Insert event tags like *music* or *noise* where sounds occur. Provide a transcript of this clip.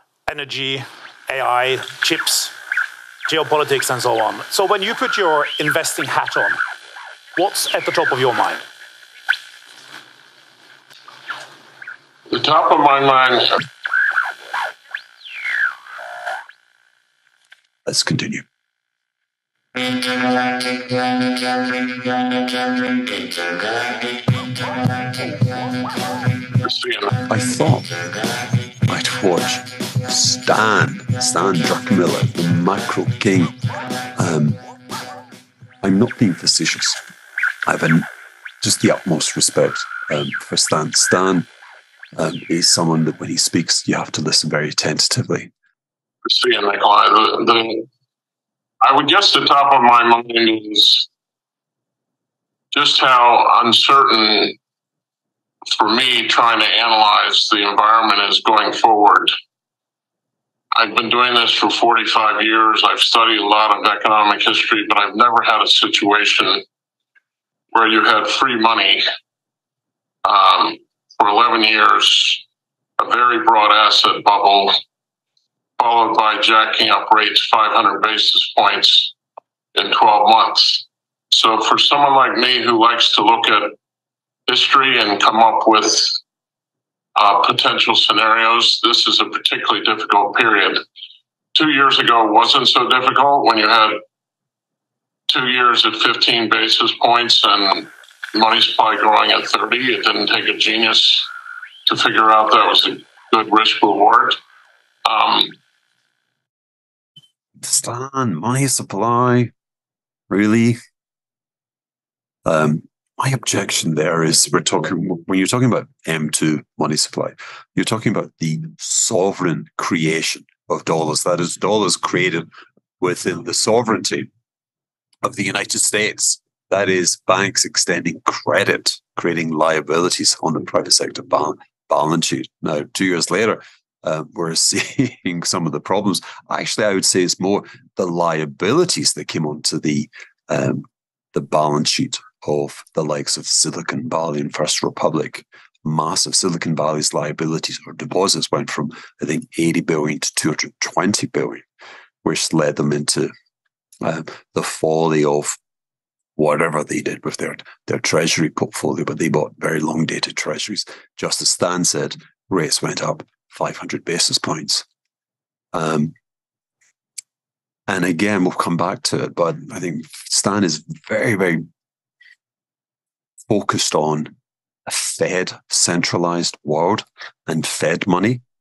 energy, AI, chips, geopolitics, and so on. So when you put your investing hat on, what's at the top of your mind? The top of my mind. Let's continue. I thought I'd watch Stan, Stan Druckenmiller, the macro king. Um, I'm not being facetious. I have an, just the utmost respect um, for Stan. Stan um, is someone that when he speaks, you have to listen very attentively. The, I would guess the top of my mind is just how uncertain for me trying to analyze the environment is going forward. I've been doing this for 45 years. I've studied a lot of economic history, but I've never had a situation where you had free money um, for 11 years, a very broad asset bubble, followed by jacking up rates 500 basis points in 12 months. So for someone like me who likes to look at history and come up with uh, potential scenarios. This is a particularly difficult period. Two years ago wasn't so difficult when you had two years at 15 basis points and money supply growing at 30. It didn't take a genius to figure out that was a good risk reward. Um, Stan, money supply, really? Um, my objection there is we're talking when you're talking about M2 money supply, you're talking about the sovereign creation of dollars. That is, dollars created within the sovereignty of the United States. That is, banks extending credit, creating liabilities on the private sector balance sheet. Now, two years later, uh, *laughs* we're seeing some of the problems. Actually, I would say it's more the liabilities that came onto the um, the balance sheet of the likes of Silicon Valley and First Republic. Massive Silicon Valley's liabilities or deposits went from, I think, 80 billion to 220 billion, which led them into uh, the folly of whatever they did with their, their treasury portfolio, but they bought very long dated treasuries. Just as Stan said, rates went up 500 basis points. Um, and again, we'll come back to it, but I think Stan is very, very focused on a Fed centralized world and Fed money.